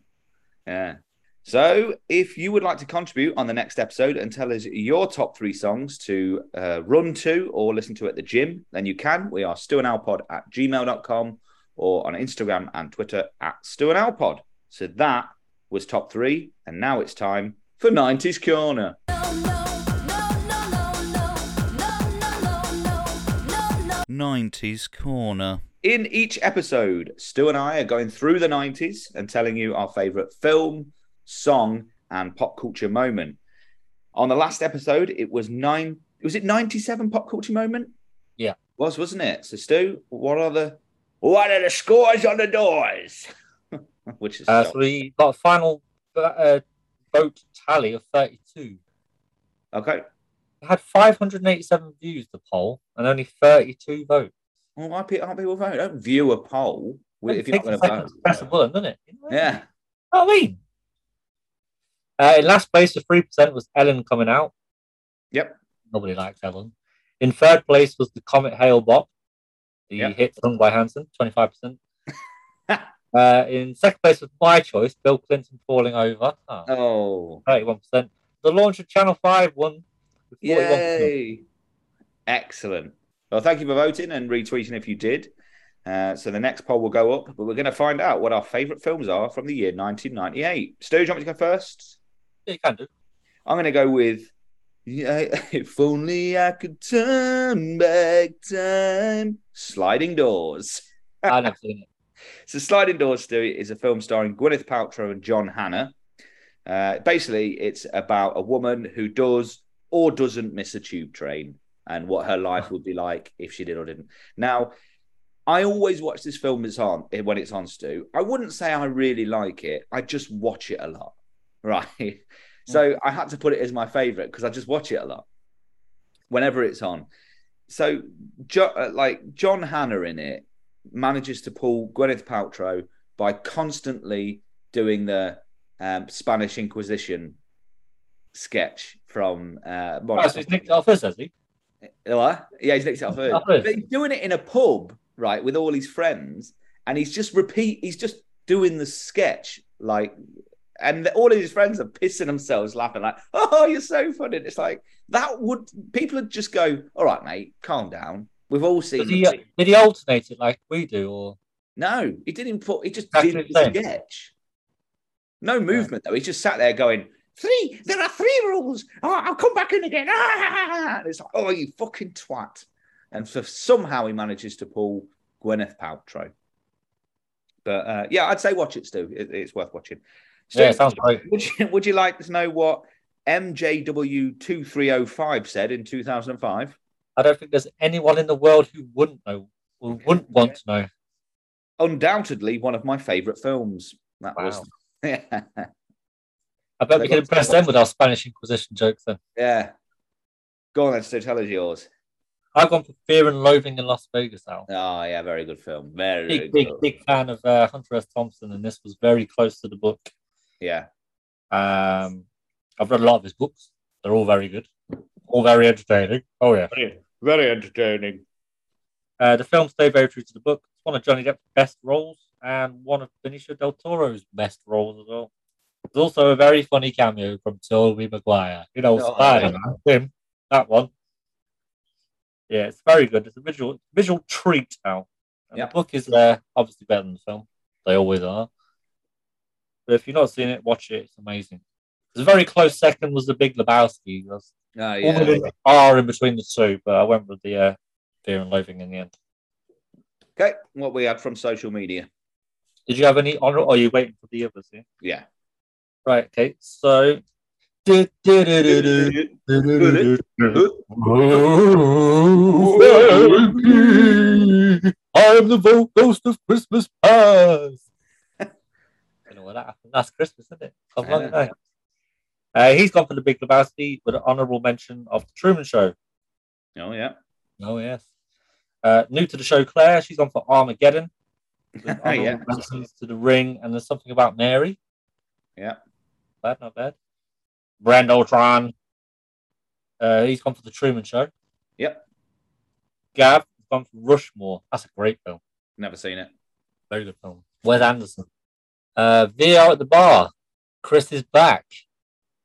Yeah. So, if you would like to contribute on the next episode and tell us your top three songs to uh, run to or listen to at the gym, then you can. We are stewandalpod at gmail.com or on Instagram and Twitter at stewandalpod. So, that was top three. And now it's time for 90s Corner. No, no, no, no, no, no, no, no, no, no, no. 90s Corner. In each episode, Stu and I are going through the 90s and telling you our favorite film, song, and pop culture moment. On the last episode, it was nine. Was it 97 pop culture moment? Yeah. Was, wasn't it? So, Stu, what are the. What are the scores on the doors? Which is. Uh, so- so we got a final uh, vote tally of 32. okay. It had 587 views, the poll, and only 32 votes. Well, why pe- aren't people voting? Don't view a poll if you're not going Takes to a second vote. to press a button, doesn't it? You know what I mean? Yeah. You know what I mean? Uh, in last place, the 3% was Ellen coming out. Yep. Nobody likes Ellen. In third place was the Comet Hail Bop, the Yep. hit sung by Hanson, 25%. uh, in second place was my choice, Bill Clinton falling over. Ah. Oh. 31%. The launch of Channel 5 won with 41%. Yay! Excellent. Well, thank you for voting and retweeting if you did. Uh, so the next poll will go up, but we're going to find out what our favourite films are from the year 1998. Stu, do you want me to go first? Yeah, you can do. I'm going to go with yeah, If Only I Could Turn Back Time. Sliding Doors. I never seen it. So Sliding Doors, Stu, is a film starring Gwyneth Paltrow and John Hannah. Uh, basically, it's about a woman who does or doesn't miss a tube train and what her life would be like if she did or didn't. Now, I always watch this film as on eh, when it's on Stu. I wouldn't say I really like it. I just watch it a lot, right? So I had to put it as my favorite because I just watch it a lot whenever it's on. So, jo- uh, like John Hannah in it manages to pull Gwyneth Paltrow by constantly doing the um, Spanish Inquisition sketch from uh, Modern Oh, so he's Family. nicked it off us, has he? What? Yeah, he's nicked it off her. Off us. But he's doing it in a pub, right, with all his friends, and he's just repeat. He's just doing the sketch, like, and the- all of his friends are pissing themselves laughing, like, "Oh, you're so funny!" It's like that would people would just go, "All right, mate, calm down. We've all seen." Does he, the- uh, did he alternate it like we do, or no, he didn't put. He just Exactly did the the same. sketch. No movement though. He just sat there going, three. There are three rules. Oh, I'll come back in again. Ah! And it's like, oh, you fucking twat. And so somehow he manages to pull Gwyneth Paltrow. But uh, yeah, I'd say watch it, Stu. It, it's worth watching. Stu, yeah, it sounds great. would, you, would you like to know what MJW two three zero five said in two thousand and five? I don't think there's anyone in the world who wouldn't know or wouldn't want to know. Undoubtedly, one of my favourite films. That was. I bet They we can got- impress them with our Spanish Inquisition jokes then. Yeah. Go on then, Stu, tell us yours. I've gone for Fear and Loathing in Las Vegas now. Oh, yeah, very good film. Very Big, good. big, film. big fan of uh, Hunter S. Thompson, and this was very close to the book. Yeah. Um, I've read a lot of his books. They're all very good, all very entertaining. Oh yeah. Very entertaining. Uh, the films stay very true to the book. It's one of Johnny Depp's best roles and one of Benicio del Toro's best roles as well. There's also a very funny cameo from Tobey Maguire. You know, Oh, Spider-Man, him, that one. Yeah, it's very good. It's a visual visual treat now. And Yeah. The book is uh, obviously better than the film. They always are. But if you've not seen it, watch it. It's amazing. The very close second was The Big Lebowski. That's Oh, all yeah. the movies are in between the two, but I went with the uh, Fear and Loathing in the end. Okay. What we had from social media. Did you have any honor? Or are you waiting for the others? Yeah. Yeah. Right. Okay. So. Du- du- du- du- du- Oh, du- du- du- du- I am the vo- ghost of Christmas past. I know what that happened. That's Christmas, isn't it? Come I long know. ago. Uh, he's gone for the Big Lebowski with an honourable mention of the Truman Show. Oh, yeah. Oh yes. Uh, new to the show, Claire. She's on for Armageddon. With Yeah. honorable mentions to the Ring, and there's something about Mary. Yeah. Bad, not bad. Brand Ultron. Uh, he's gone for the Truman Show. Yep. Gav has gone for Rushmore. That's a great film. Never seen it. Very good film. Wes Anderson. Uh, VR at the bar. Chris is back.